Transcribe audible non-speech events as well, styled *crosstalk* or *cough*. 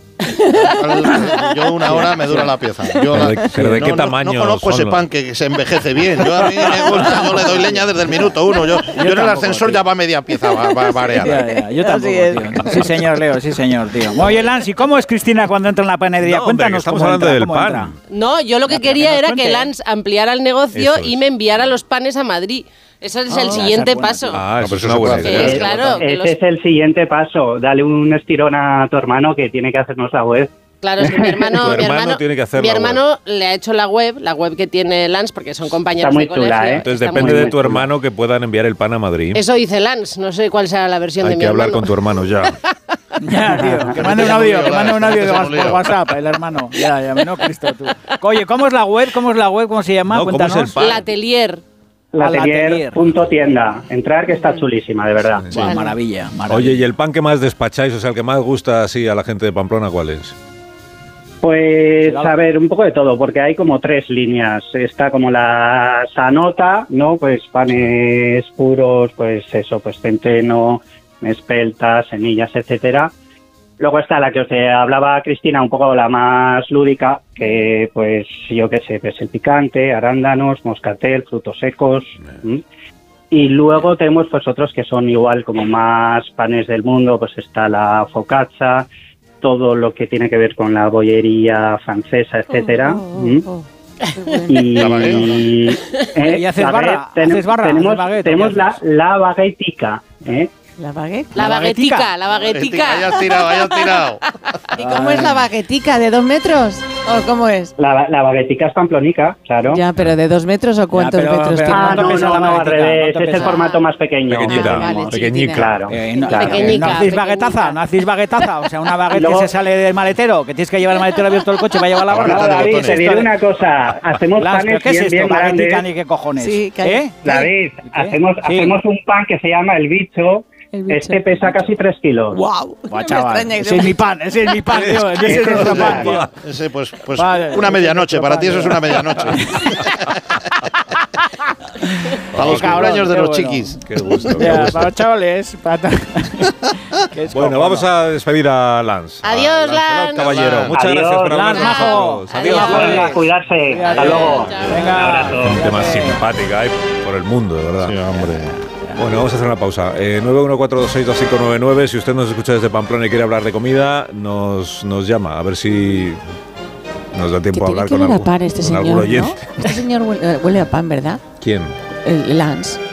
Yo una hora me dura la pieza. Yo Pero la- de- pero de no- qué no- tamaño No conozco son ese los- pan que se envejece bien. Yo a mí me gusta, yo le doy leña desde el minuto uno. Yo, yo en el tampoco, ascensor tío. ya va media pieza va, va- Ya, variada. ya, Yo tampoco, es. tío. Sí, señor, Leo, sí, señor, tío. Oye, Lance, ¿y cómo es Cristina cuando entra en la panadería? No, hombre, que Cuéntanos estamos cómo hablando entra, del cómo pan. entra. No, yo lo que Ya, pero que quería nos era cuente. que Lance ampliara el negocio Eso es. y me enviara los panes a Madrid. Eso es el Ah, esa siguiente es buena. paso. Ah, No, eso pero es eso una se buena puede idea. hacer. Sí, claro. que Ese los- es el siguiente paso. Dale un estirón a tu hermano que tiene que hacernos la web. Claro, es *laughs* que mi hermano, Tu mi hermano hermano, tiene que hacer mi la web. hermano le ha hecho la web, la web que tiene Lance, porque son compañeros muy de colegio. chula, ¿eh? Entonces Está muy depende de bien. tu hermano que puedan enviar el pan a Madrid. Eso dice Lance, no sé cuál será la versión Hay de mi que hablar hermano. con tu hermano *laughs* ya. Ya, *laughs* tío, que Que mande no un te audio, llamo que yo, mande un Lara, audio que no de te wa- llamo por yo. WhatsApp, el hermano. Ya, ya, no, Cristo, tú. Oye, ¿cómo es la web? ¿Cómo es la web? ¿Cómo se llama? No, ¿cómo es el Cuéntanos. pan? La Atelier. A la Atelier. Latelier.tienda. Entrar que está chulísima, de verdad. Buah, maravilla, maravilla. Oye, ¿y el pan que más despacháis, o sea, el que más gusta así a la gente de Pamplona, cuál es? Pues a ver, un poco de todo, porque hay como tres líneas. Está como la sanota, ¿no? Pues panes puros, pues eso, pues centeno, espeltas, semillas, etcétera. Luego está la que os eh, hablaba Cristina, un poco la más lúdica, que pues yo qué sé, pues el picante, arándanos, moscatel, frutos secos. ¿m? Y luego tenemos pues otros que son igual como más panes del mundo, pues está la focaccia, todo lo que tiene que ver con la bollería francesa, etcétera. Oh, ¿m? oh, oh, qué bueno. Y, La baguette. Mm. eh, ¿Y haces a barra? ten- ¿Haces barra? ¿Haces Tenemos, baguette? tenemos ¿Qué la, haces? la baguetica, ¿eh? ¿La baguette? La, La baguetica, baguetica. la Baguetica, baguetica. Hayas Este, tirado, hayas tirado. ¿Y cómo es la baguetica? ¿De dos metros? ¿O cómo es? La, la baguetica es pamplonica, claro. Ya, pero ¿de dos metros o cuántos pero- metros? pero- tiene? Ah, ¿Cuánto no, no, pesa no, la al baguetica? revés, este ¿Cuánto es el pesa? formato más pequeño. Pequeñita, vale, chiquitina. pequeñica. Claro, Eh, no, claro. eh, ¿no Pequeñica, hacéis pequeñica. baguetaza, no hacéis baguetaza, o sea, una baguette Luego- que se sale del maletero, que tienes que llevar el maletero abierto el coche, va a llevar la Ahora No, barra. Bagueta de David, te botones. diré una cosa. Hacemos Las- ¿pero panes ¿Qué es bien, esto? bien ¿Baguetica grandes. ni qué cojones? Sí, que- ¿Eh? David, ¿Qué? hacemos, Sí. hacemos un pan que se llama el bicho. El bicho. Este pesa casi 3 kilos. ¡Wow! Buah, chaval, ese es mi pan, ese es mi pan, tío, ese es nuestro *laughs* pan, tío. Ese, pues, pues Vale. una medianoche. Para ti eso es una *laughs* medianoche. Para los Qué cabrón, cumpleaños de qué los bueno. chiquis. Qué gusto. qué Ya, gusto. para los chavales, para ta- Qué es Bueno, cojono. vamos a despedir a Lance. Adiós, A Lance. Caballero, muchas Adiós, gracias por hablar Lance, con majo. nosotros. Adiós, Venga, Lance. cuidarse. Hasta Adiós. luego. Venga. Gente más simpática hay por el mundo, de verdad. Sí, hombre. Bueno, vamos a hacer una pausa. Eh, 914262599. Si usted nos escucha desde Pamplona y quiere hablar de comida, nos, nos llama. A ver si nos da Que tiempo a tiene hablar que con, oler a algún- pan este con señor, eh, algún ¿no? oyente. Este señor huele, huele a pan, ¿verdad? ¿Quién? El Lance.